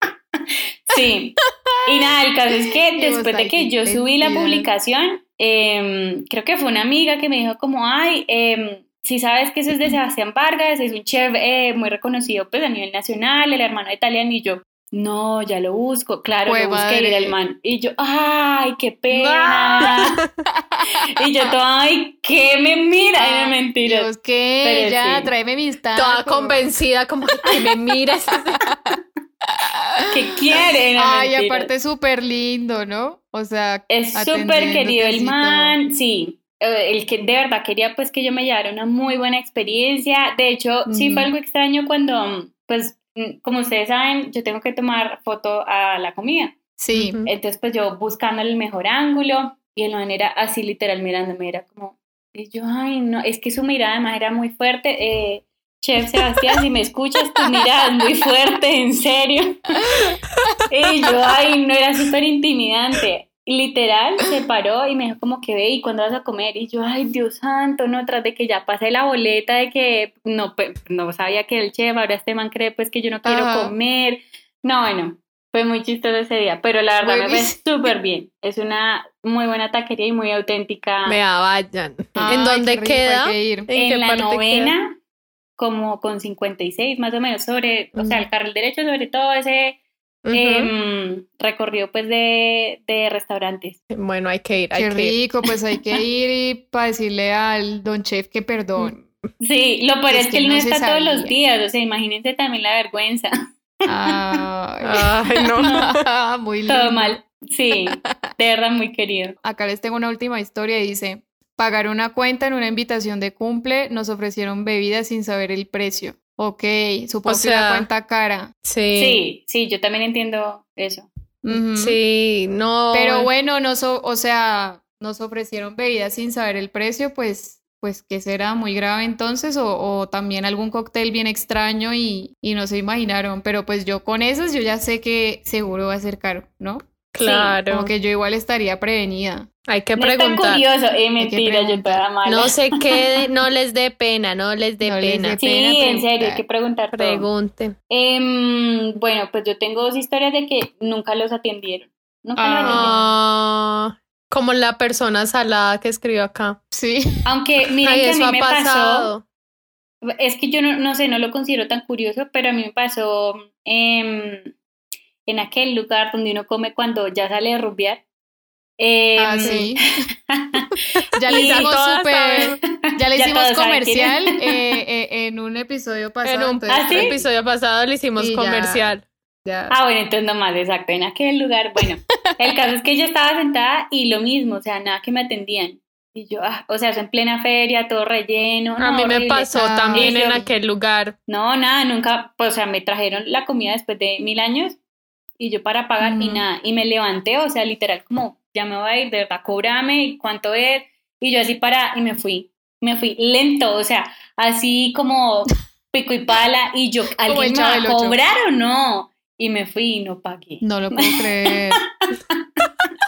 Sí. Y nada, el caso es que después de que yo subí la publicación, em, creo que fue una amiga que me dijo como, ay, em, si sabes que eso es de Sebastián Vargas, es un chef eh, muy reconocido pues a nivel nacional, el hermano de Italian, y yo, no, ya lo busco, claro, lo busqué y madre. era el man. Y yo, ay, qué pena. y yo, todo, ay, ¿qué me mira? Ay, no, mentira. Dios, ¿qué? Pero ya, sí. tráeme mis tacos. Toda convencida, como que me miras. ¿Qué quiere? No, Ay, mentiras. aparte súper lindo, ¿no? O sea, Es súper querido el man, sí. eh, El que de verdad quería pues que yo me llevara una muy buena experiencia. De hecho, sí fue algo extraño cuando, pues, como ustedes saben, yo tengo que tomar foto a la comida. Sí. Entonces, pues yo buscando el mejor ángulo y el man era así literal mirándome, era como, y yo, ay, no, es que su mirada además era muy fuerte. Eh, Chef Sebastián, si me escuchas, tu mirada es muy fuerte, en serio. Y yo, ay, no, era súper intimidante. Literal, se paró y me dijo como que ve, ¿y cuándo vas a comer? Y yo, ay, Dios santo, no, tras de que ya pasé la boleta de que no, pues, no sabía que el chef, ahora este man cree pues que yo no quiero Ajá. comer. No, bueno, fue muy chistoso ese día, pero la verdad me fue súper bien. Es una muy buena taquería y muy auténtica. Vea, vayan. Ay, ¿En dónde queda? que ir. ¿En en la novena, como con 56 más o menos, sobre, o sea, el carril derecho, sobre todo ese Ujú. em, recorrido pues de, de restaurantes. Bueno, hay que ir, hay Qué que ir. rico, pues hay que ir y para decirle al don chef que perdón. Sí, lo peor Es es, que él no no se está todos los días, o sea, imagínense también la vergüenza. Ay, Ay, no. muy lindo. Todo mal. Sí, de verdad muy querido. Acá les tengo una última historia. Dice, pagar una cuenta en una invitación de cumple, nos ofrecieron bebidas sin saber el precio. Ok, supongo que sea, una cuenta cara. Sí. Sí, sí, yo también entiendo eso. Sí, no. Pero bueno, nos, o o sea, nos ofrecieron bebidas sin saber el precio, pues, pues, ¿qué será? ¿Muy grave entonces? O, o también algún cóctel bien extraño y, y no se imaginaron. Pero pues yo con esas, yo ya sé que seguro va a ser caro, ¿no? Claro. Como que yo igual estaría prevenida. Hay que No es tan preguntar. curioso, eh, que mentira, yo preguntar. toda mala. No se quede, no les dé pena, no les dé No les pena. dé Sí, pena en serio, hay preguntar. que preguntar todo. Pregunte. Em, bueno, pues yo tengo dos historias de que nunca los atendieron. Nunca los Ah. atendieron. Ah, como la persona salada que escribió acá. Sí. Aunque miren Ay, que a eso mí ha me pasado. pasó, es que yo no, no sé, no lo considero tan curioso, pero a mí me pasó em, en aquel lugar donde uno come cuando ya sale de rumbear. Em, Ah, sí. Ya le Y hicimos saben. ya le Ya hicimos comercial eh, eh, en un episodio pasado. En un ¿Ah, sí? episodio pasado le hicimos Y ya. comercial. ya. Ah, bueno, entonces nomás, exacto, en aquel lugar. Bueno, el caso es que yo estaba sentada y lo mismo, o sea, nada que me atendían. Y yo, ah, o sea, eso en plena feria, todo relleno. A no, mí me horrible. pasó Ah. también Y en aquel lugar. No, nada, nunca, pues, o sea, me trajeron la comida después de mil años y yo para pagar y Ujú. nada, y me levanté, o sea, literal, como, ya me voy a ir, de verdad, cóbrame, y cuánto es, y yo así para, y me fui. me fui lento, o sea, así como pico y pala, y yo, ¿alguien me va a cobrar o no? Y me fui y no pagué. No lo puedo creer.